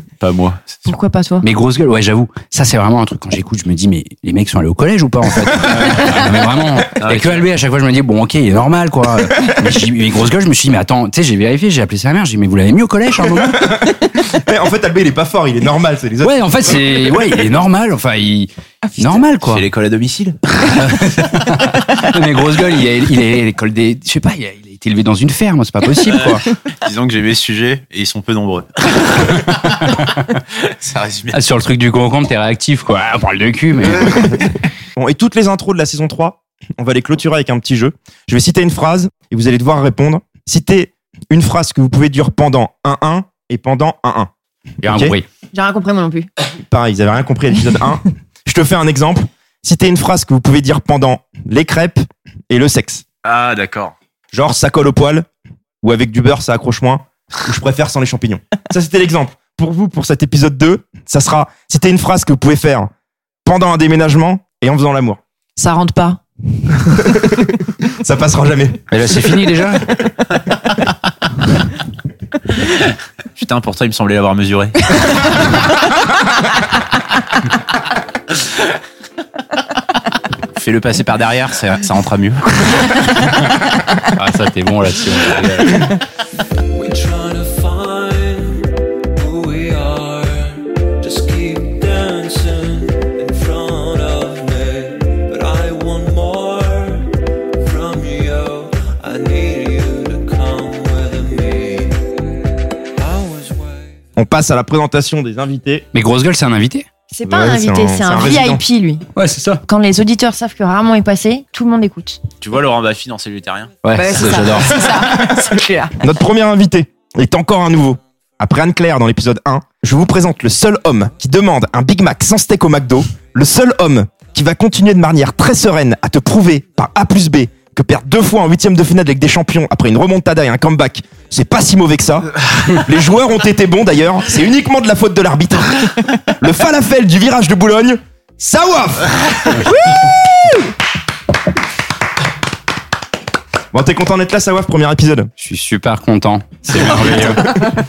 Pas moi. Pourquoi pas toi Mais grosse gueule, ouais, j'avoue. Ça, c'est vraiment un truc, quand j'écoute, je me dis, mais les mecs sont allés au collège ou pas, en fait Mais vraiment. Ah, Et que lui, à chaque fois, je me dis, bon, ok, il est normal, quoi. Mais, je dis, mais grosse gueule, je me suis dit, mais attends, tu sais, j'ai vérifié, j'ai appelé sa mère, j'ai dit, mais vous l'avez mis au collège, à un moment Eh, En fait, Albé, il est pas fort, il est normal, c'est les autres. Ouais, en fait, c'est. Ouais, il est normal, enfin, il. normal, quoi. C'est l'école à domicile Mais grosse gueule, il est, il est à l'école des. Je sais pas, il a, il a été élevé dans une ferme, c'est pas possible, quoi. Disons que j'ai mes sujets et ils sont peu nombreux. ça résume bien. Ah, sur le truc du concombre, t'es réactif, quoi. Ah, On parle de cul, mais. Bon, et toutes les intros de la saison 3, on va les clôturer avec un petit jeu. Je vais citer une phrase et vous allez devoir répondre. Citez une phrase que vous pouvez dire pendant 1-1 et pendant 1-1. Il y a un Ok. bruit. J'ai rien compris moi non plus. Pareil, ils avaient rien compris à l'épisode 1. Je te fais un exemple. Citez une phrase que vous pouvez dire pendant les crêpes et le sexe. Ah, d'accord. Genre, ça colle au poil, ou avec du beurre, ça accroche moins, ou je préfère sans les champignons. Ça, c'était l'exemple. Pour vous, pour cet épisode 2, ça sera, citez une phrase que vous pouvez faire pendant un déménagement et en faisant l'amour. Ça rentre pas. Ça passera jamais. Mais là, c'est fini déjà Putain, pourtant, il me semblait l'avoir mesuré. Fais-le passer par derrière, ça, ça rentre à mieux. Ah, ça, t'es bon là-dessus. We're trying to find who we are. Just keep dancing in front of me. But I want more. On passe à la présentation des invités. Mais grosse gueule, c'est un invité C'est pas un Ouais, invité, c'est un, résident. VIP, lui. Ouais, c'est ça. Quand les auditeurs savent que rarement est passé, tout le monde écoute. Tu vois Laurent Baffy dans Salut les Terriens Ouais, Bah, ça, j'adore. C'est ça. C'est là. Notre premier invité est encore un nouveau. Après Anne-Claire dans l'épisode 1, je vous présente le seul homme qui demande un Big Mac sans steak au McDo, le seul homme qui va continuer de manière très sereine à te prouver par A plus B que perdre deux fois en huitième de finale avec des champions après une remontada et un comeback, c'est pas si mauvais que ça. Les joueurs ont été bons d'ailleurs, c'est uniquement de la faute de l'arbitre. Le falafel du virage de Boulogne, ça waf Wouh Bon, t'es content d'être là, Sawaf, premier épisode Je suis super content. C'est merveilleux.